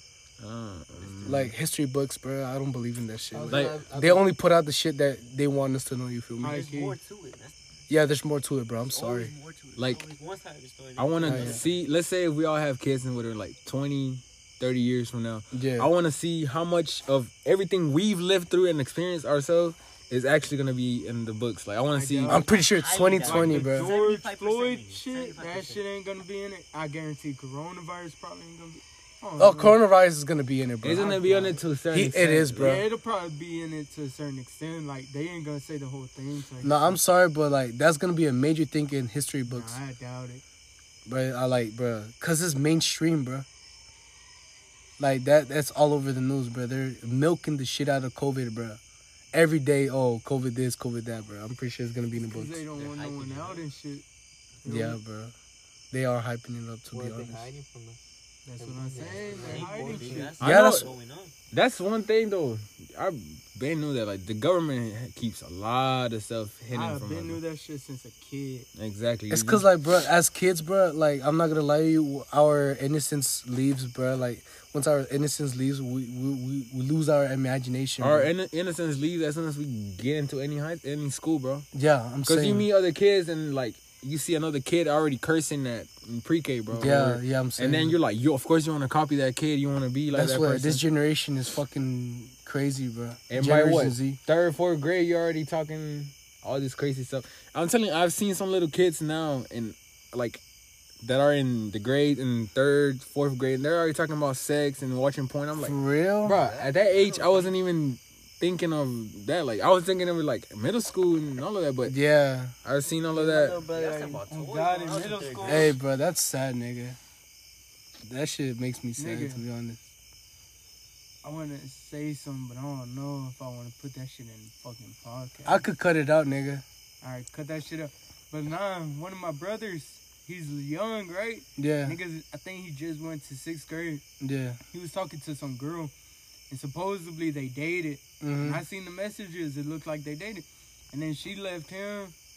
Uh, like history books, bro. I don't believe in that Oh, shit. Like, they only put out the shit that they want us to know. You feel me? High key. to it. That's Yeah, there's more to it, bro. I'm sorry. more to it. Like- one side of the story. I want to Oh, yeah. see. Let's say if we all have kids and we're like 20, 30 years from now, I Yeah, want to see how much of everything we've lived through and experienced ourselves is actually gonna be in the books. Like I want I to see. doubt- I'm pretty sure it's I mean, Like 2020, the bro. George 75% Floyd nigga, shit, that 75%. shit ain't gonna be in it. I guarantee coronavirus probably ain't gonna be. I don't Oh, know. coronavirus is gonna be in it, bro. Isn't it beyond it to a certain He- it extent? is, bro. Yeah, it'll probably be in it to a certain extent. Like they ain't gonna say the whole thing. Type No, I'm shit. sorry, but like that's gonna be a major thing in history Nah, books, I doubt it. bro. I like, bro, cause it's mainstream, bro. Like that, that's all over the news, bro. They're milking the shit out of COVID, bro. Every day, oh, COVID this, COVID that, bro. I'm pretty sure it's gonna be in the Cause books. they don't want no one out and shit. You know? Yeah, bro. They are hyping it up to What be are they honest. hiding from us? that's what I'm saying. They're hiding shit. That's Yeah, what's that's- going on. That's one thing though. I've been knew that like the government keeps a lot of stuff hidden I've from been us. knew that shit since a kid. Exactly. It's You cause just- like, bro, as kids, bro, like I'm not gonna lie to you, our innocence leaves, bro. Like once our innocence leaves, we we, we, we lose our imagination. our bro. inno- innocence leaves as soon as we get into any high any school, bro. yeah, I'm Because saying. you meet other kids and like you see another kid already cursing that in pre-K, bro. yeah, Or- yeah, I'm saying. And then you're like, yo, of course you want to copy that kid. You want to be like that's that what person. this generation is fucking crazy, bro. and by generation what Z. third, fourth grade, you're already talking all this crazy stuff. I'm telling you, I've seen some little kids now and like that are in the grade in third, fourth grade. And they're already talking about sex and watching porn. I'm like, For real, bro, at that age, I wasn't even thinking of that. Like I was thinking of like middle school and all of that, but Yeah. I've seen all of that. Brother, about oh, toys God, when in I was in middle third school. Hey, bro, that's sad, nigga. That shit makes me sad, Nigga. to be honest. I want to say something, but I don't know if I want to put that shit in the fucking podcast. I could cut it out, nigga. All right, cut that shit up. But nah, one of my brothers, he's young, right? Yeah, Niggas, I think he just went to sixth grade. yeah. He was talking to some girl, and supposedly they dated. hmm Mm-hmm. And I seen the messages. It looked like they dated, and then she left him